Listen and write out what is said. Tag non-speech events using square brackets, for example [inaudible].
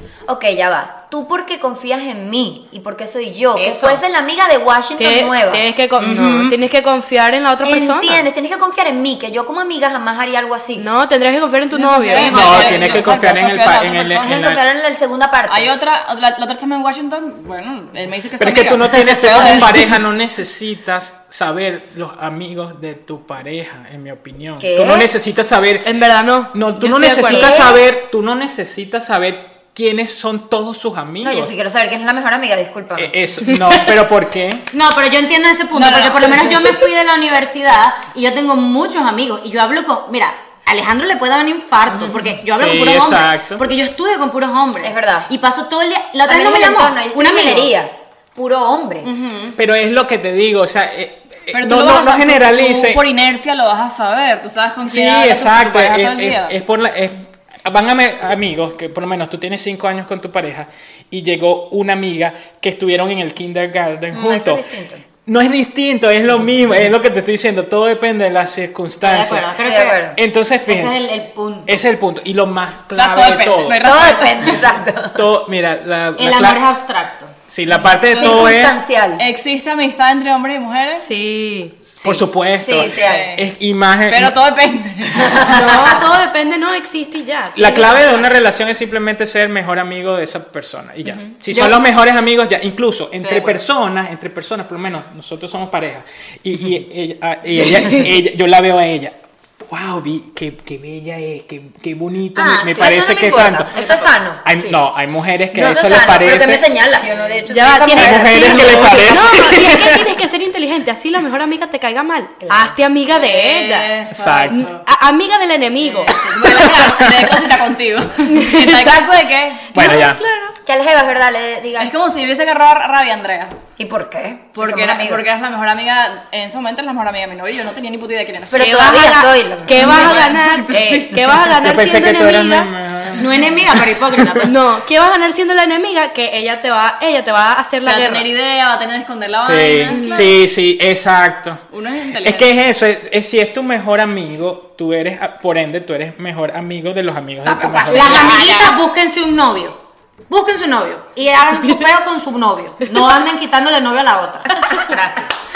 Ok, ya va. Tú porque confías en mí y porque soy yo, que Eso. fuese la amiga de Washington Tienes, nueva. tienes que, con- no, tienes que confiar en la otra persona. ¿Entiendes? Tienes que confiar en mí, que yo como amiga jamás haría algo así. No, tendrías que confiar en tu Tienes que novio. confiar en- No, Yo- tienes yo- que yo- confiar yo en el confío en pa- la en el- otra persona. Tienes que en la- confiar en la segunda parte. Hay otra, la, la otra chama en Washington, bueno, él me dice que Pero es su que tú amiga. no tienes, [laughs] tú Pero como él- pareja no necesitas saber los amigos de tu pareja, en mi opinión. ¿Qué? Tú no necesitas saber En verdad no. No, tú Yo no estoy de acuerdo. necesitas ¿Qué? saber, tú no necesitas saber quiénes son todos sus No, amigos. yo sí quiero saber quién es la mejor amiga, discúlpame. Eh, eso, no, pero ¿por qué? No, pero yo entiendo ese punto, No, no, porque no. por lo menos yo me fui de la universidad y yo tengo muchos amigos y yo hablo con, mira, Alejandro le puede dar un infarto porque yo hablo Sí, con puros exacto. hombres, porque yo estudio con puros hombres. Es verdad. Y paso todo el día, la A otra mí vez no me me llamó, encanta, no, yo estoy una en minería. minería, puro hombre. Pero es lo que te digo, o sea, eh, Pero tú no, lo no, vas a no saber, tú- generalice. tú por inercia lo vas a saber, tú sabes con Sí, quién hablas, con tu exacto. eh, pareja Es, todo el es- día. es por la, es- van a me- amigos que por lo menos tú tienes cinco años con tu pareja y llegó una amiga que estuvieron en el kindergarten Mm, juntos. eso es distinto. No es distinto, es lo mismo, es lo que te estoy diciendo, todo depende de las circunstancias. Estoy de acuerdo, creo Estoy de que acuerdo. Entonces, ese es fíjense, el, el punto. ese es el punto y lo más O sea, clave todo de depende, todo. ¿verdad? Todo depende, exacto. Todo- mira, la, la el cla- amor es abstracto. sí, la parte de todo es, Circunstancial. ¿Existe amistad entre hombres y mujeres? Sí. por Sí. supuesto, Sí, sí hay. es imagen. Pero todo depende. No, todo depende, no existe y ya. La clave de una relación es simplemente ser mejor amigo de esa persona y ya. Si Yo- son los mejores amigos ya, incluso de entre acuerdo. personas, entre personas, por lo menos nosotros somos pareja y, y ella, ah, [laughs] y ella- ella- yo la veo a ella. Wow, vi qué, qué bella es, qué, qué bonita, me, Ah, me sí, eso parece no me que importa, tanto. eso es sano. Hay- No, hay mujeres que No, a no eso sano, les pero que parece. me señalas, yo no de hecho. Ya soy va, esa tienes mujer. mujeres que le parecen. No, y es que tienes que ser inteligente. Así la mejor amiga te caiga mal. Hazte amiga [laughs] de Eh. ella. Exacto. A- amiga del enemigo. Voy a tener cosita contigo. ¿En tal caso de qué? Bueno, No, ya. Claro. Que a la jeva es verdad, le diga. Es como si hubiese agarrado rabia, Andrea. ¿Y por qué? Si somos Porque, era, amigos. porque eras la mejor amiga, en ese momento eras la mejor amiga de mi novio, yo no tenía ni puta idea de quién eras. Pero ¿Qué todavía vas a ga- soy la ¿Qué mejor vas a amiga. ganar? Eh, ¿Qué vas a Yo ganar pensé siendo que tú eras enemiga? mi- No enemiga, pero hipócrita. pues. No, ¿qué vas a ganar siendo la enemiga? Que ella te va, ella te va a hacer Va la a guerra. tener idea, va a tener que esconder la Sí, vaina. claro. sí, sí, exacto. Uno es Es inteligente. que es eso, es, es- si es tu mejor amigo, tú eres, ah, por ende, tú eres mejor amigo de los amigos Ah, de tu Tampoco así. mejor Las Claro. amiguitas búsquense un novio. Búsquense un novio. Y hagan su peo con su novio. No anden quitándole novio a la otra. Gracias.